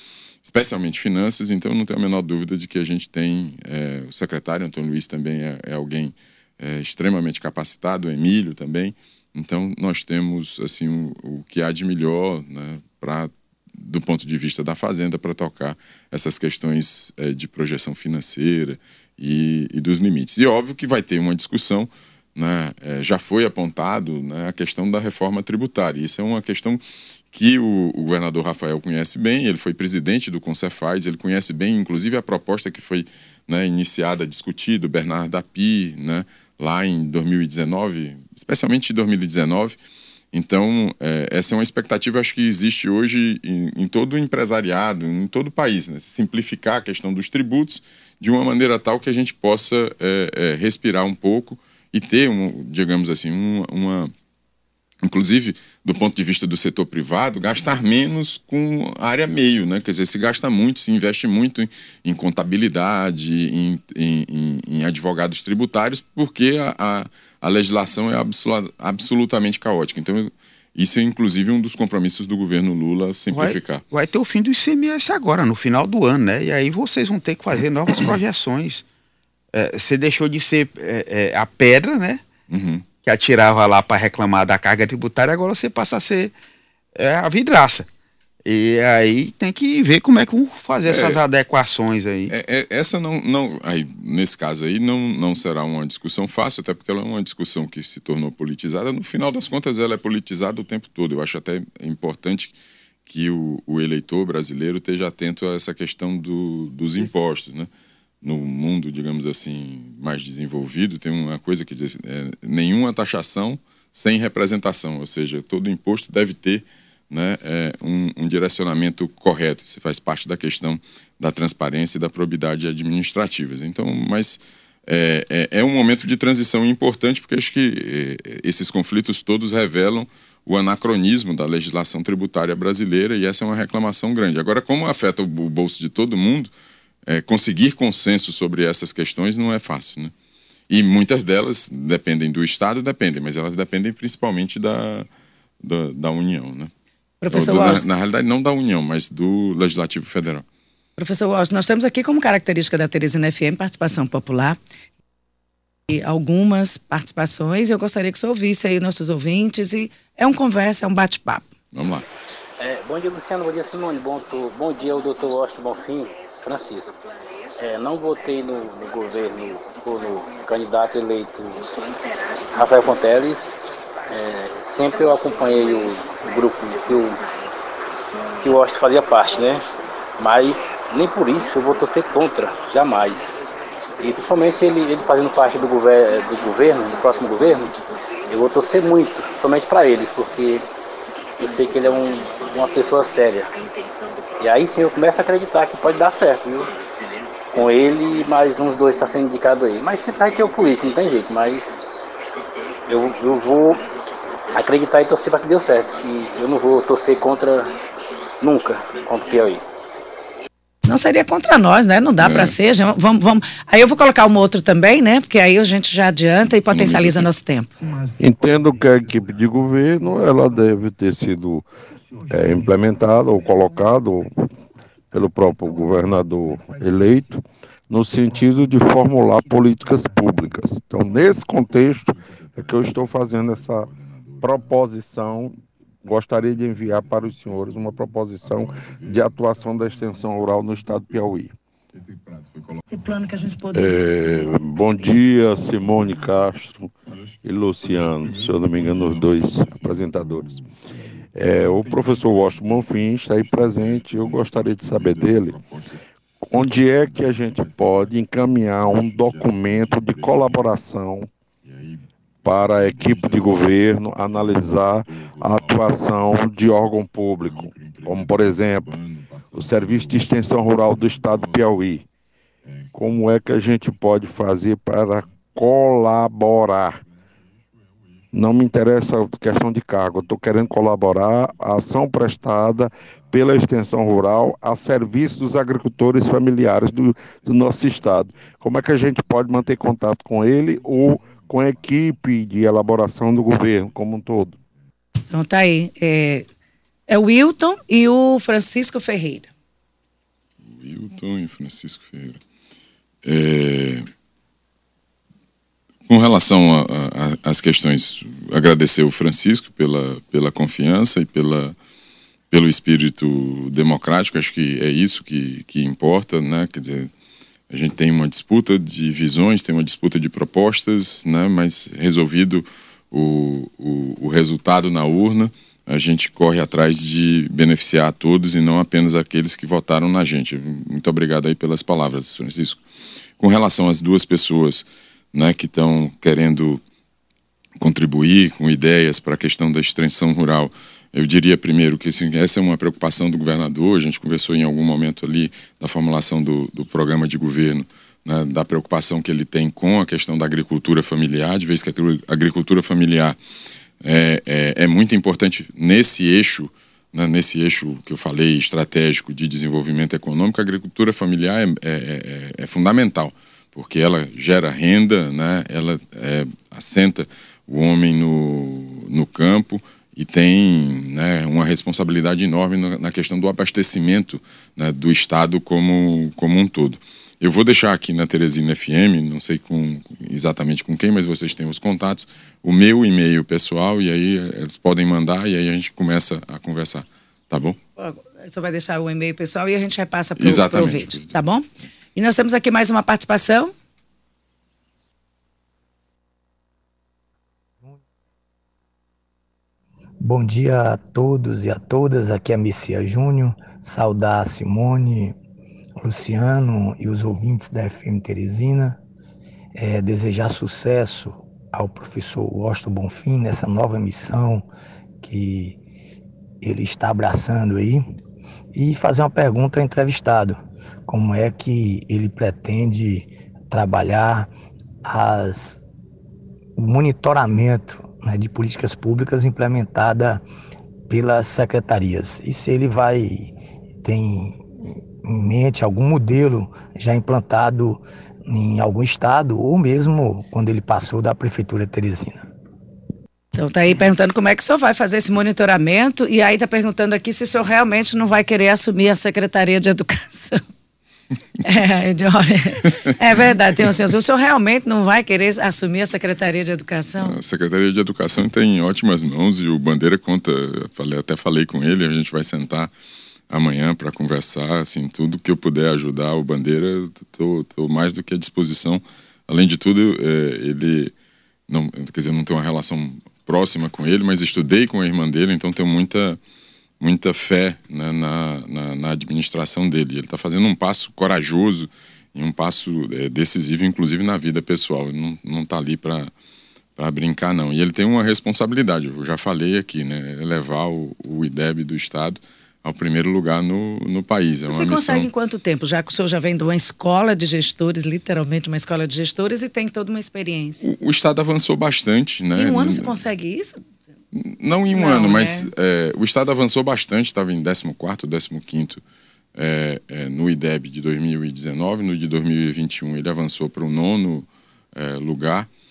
especialmente finanças, então não tenho a menor dúvida de que a gente tem é, o secretário Antônio Luiz também é, é alguém é, extremamente capacitado, o Emílio também. Então nós temos assim o, o que há de melhor, né, para do ponto de vista da fazenda para tocar essas questões é, de projeção financeira e, e, dos limites. E óbvio que vai ter uma discussão, né, é, já foi apontado né, a questão da reforma tributária. Isso é uma questão que o, o, governador Rafael conhece bem, ele foi presidente do Concefaz, ele conhece bem, inclusive, a proposta que foi né, iniciada, discutida, o Bernardo Dapi, né, lá em 2019, especialmente em 2019. Então, é, essa é uma expectativa, acho que existe hoje em, em todo o empresariado, em todo o país, né? simplificar a questão dos tributos de uma maneira tal que a gente possa é, é, respirar um pouco e ter, um, digamos assim, uma, uma inclusive do ponto de vista do setor privado, gastar menos com a área meio, né? Quer dizer, se gasta muito, se investe muito em, em contabilidade, em, em, em, advogados tributários, porque a, a, a legislação é absolut, absolutamente caótica. Então, isso é inclusive um dos compromissos do governo Lula simplificar. Vai, vai ter o fim do ICMS agora, no final do ano, né? E aí vocês vão ter que fazer novas projeções. É, você deixou de ser é, é, a pedra, né? Uhum que atirava lá para reclamar da carga tributária, agora você passa a ser a vidraça. E aí tem que ver como é que vão fazer é, essas adequações aí. É, é, essa não, não aí, nesse caso aí, não, não será uma discussão fácil, até porque ela é uma discussão que se tornou politizada. No final das contas, ela é politizada o tempo todo. Eu acho até importante que o, o eleitor brasileiro esteja atento a essa questão do, dos impostos, né? No mundo, digamos assim, mais desenvolvido, tem uma coisa que diz é, nenhuma taxação sem representação, ou seja, todo imposto deve ter né, é, um, um, direcionamento correto. Isso faz parte da questão da transparência e da probidade administrativas. Então, mas é, é, é um momento de transição importante porque acho que é, esses conflitos todos revelam o anacronismo da legislação tributária brasileira e essa é uma reclamação grande. Agora, como afeta o bolso de todo mundo, é, conseguir consenso sobre essas questões não é fácil, né? E muitas delas dependem do Estado, dependem, mas elas dependem principalmente da, da, da União, né? Professor do, na, na, realidade, não da União, mas do Legislativo Federal. Professor Walsh, nós temos aqui como característica da Teresina FM participação popular e algumas participações. Eu gostaria que o senhor ouvisse aí nossos ouvintes e é um conversa, é um bate-papo. Vamos lá. É, bom dia, Luciano. Bom dia, Simone. Bom, bom dia, o doutor Walsh Bonfim. Francisco. É, não votei no, no, governo ou no candidato eleito Rafael Fonteles. É, sempre eu acompanhei o, o grupo que o, que o fazia parte, né? Mas nem por isso eu vou torcer contra, jamais. E principalmente ele, ele fazendo parte do, gover do governo, do próximo governo, eu vou torcer muito, somente para ele, porque eu sei que ele é um, uma pessoa séria. E aí sim eu começo a acreditar que pode dar certo, viu? Com ele mais uns dois está sendo indicado aí. Mas sempre vai ter o político, não tem jeito, mas eu, eu vou acreditar e torcer para que deu certo. E eu não vou torcer contra nunca contra o Piauí. Não seria contra nós, né? Não dá é. para ser. Já, vamos, vamos. Aí eu vou colocar um outro também, né? Porque aí a gente já adianta e potencializa nosso tempo. Entendo que a equipe de governo ela deve ter sido é, implementada ou colocada pelo próprio governador eleito no sentido de formular políticas públicas. Então, nesse contexto é que eu estou fazendo essa proposição gostaria de enviar para os senhores uma proposição de atuação da extensão rural no estado do Piauí. Esse plano que a gente poderia... É, bom dia, Simone Castro e Luciano, se eu não me engano, os dois apresentadores. É, o professor Washington Bonfim está aí presente. Eu gostaria de saber dele onde é que a gente pode encaminhar um documento de colaboração para a equipe de governo analisar a atuação de órgão público, como por exemplo o Serviço de Extensão Rural do Estado do Piauí. Como é que a gente pode fazer para colaborar? Não me interessa a questão de cargo, estou querendo colaborar a ação prestada pela extensão rural a serviço dos agricultores familiares do, do nosso estado. Como é que a gente pode manter contato com ele ou com a equipe de elaboração do governo como um todo? Então tá aí. É, é o Wilton e o Francisco Ferreira. Wilton e Francisco Ferreira. É, com relação às questões, agradecer o Francisco pela, pela confiança e pela, pelo espírito democrático, acho que é isso que, que importa, né? Quer dizer, a gente tem uma disputa de visões, tem uma disputa de propostas, né? Mas resolvido o, o, o resultado na urna, a gente corre atrás de beneficiar a todos e não apenas aqueles que votaram na gente. Muito obrigado aí pelas palavras, Francisco. Com relação às duas pessoas né, que estão querendo contribuir com ideias para a questão da extensão rural, eu diria primeiro que assim, essa é uma preocupação do governador, a gente conversou em algum momento ali da formulação do, do programa de governo, né, da preocupação que ele tem com a questão da agricultura familiar, de vez que a agricultura familiar é, é, é muito importante nesse eixo, né, nesse eixo que eu falei, estratégico de desenvolvimento econômico, a agricultura familiar é, é, é, é fundamental, porque ela gera renda, né, ela é, assenta o homem no, no campo e tem né, uma responsabilidade enorme na questão do abastecimento né, do Estado como, como um todo. Eu vou deixar aqui na Teresina FM, não sei com, exatamente com quem, mas vocês têm os contatos, o meu e-mail pessoal, e aí eles podem mandar e aí a gente começa a conversar. Tá bom? Você vai deixar o e-mail pessoal e a gente repassa para o vídeo, tá bom? E nós temos aqui mais uma participação. Bom dia a todos e a todas. Aqui é a Messia Júnior. Saudar a Simone, Luciano e os ouvintes da FM Teresina. É, desejar sucesso ao professor Washington Bonfim nessa nova missão que ele está abraçando aí. E fazer uma pergunta ao entrevistado: como é que ele pretende trabalhar as, o monitoramento né, de políticas públicas implementada pelas secretarias? E se ele vai tem em mente algum modelo já implantado em algum estado ou mesmo quando ele passou da prefeitura Teresina. Então tá aí perguntando como é que o senhor vai fazer esse monitoramento e aí tá perguntando aqui se o senhor realmente não vai querer assumir a Secretaria de Educação. É, é verdade, tem um senhor. O senhor realmente não vai querer assumir a Secretaria de Educação? A Secretaria de Educação tem ótimas mãos e o Bandeira conta, falei, até falei com ele, a gente vai sentar amanhã para conversar, assim, tudo que eu puder ajudar o Bandeira, estou mais do que à disposição. Além de tudo, é, ele, não, quer dizer, não tenho uma relação próxima com ele, mas estudei com a irmã dele, então tenho muita, muita fé né, na, na, na, administração dele. Ele está fazendo um passo corajoso e um passo é, decisivo, inclusive na vida pessoal. Ele não está ali para para brincar não. E ele tem uma responsabilidade, eu já falei aqui, né, levar o, o IDEB do estado ao primeiro lugar no, no país. É Você missão... consegue em quanto tempo? Já que o senhor já vem de uma escola de gestores, literalmente uma escola de gestores, e tem toda uma experiência. O, o Estado avançou bastante, né? Em um ano você consegue isso? Não em um Não, ano, né? mas é, o Estado avançou bastante, estava em 14 15 é, é, no IDEB de 2019, no de 2021 ele avançou para o nono é, lugar.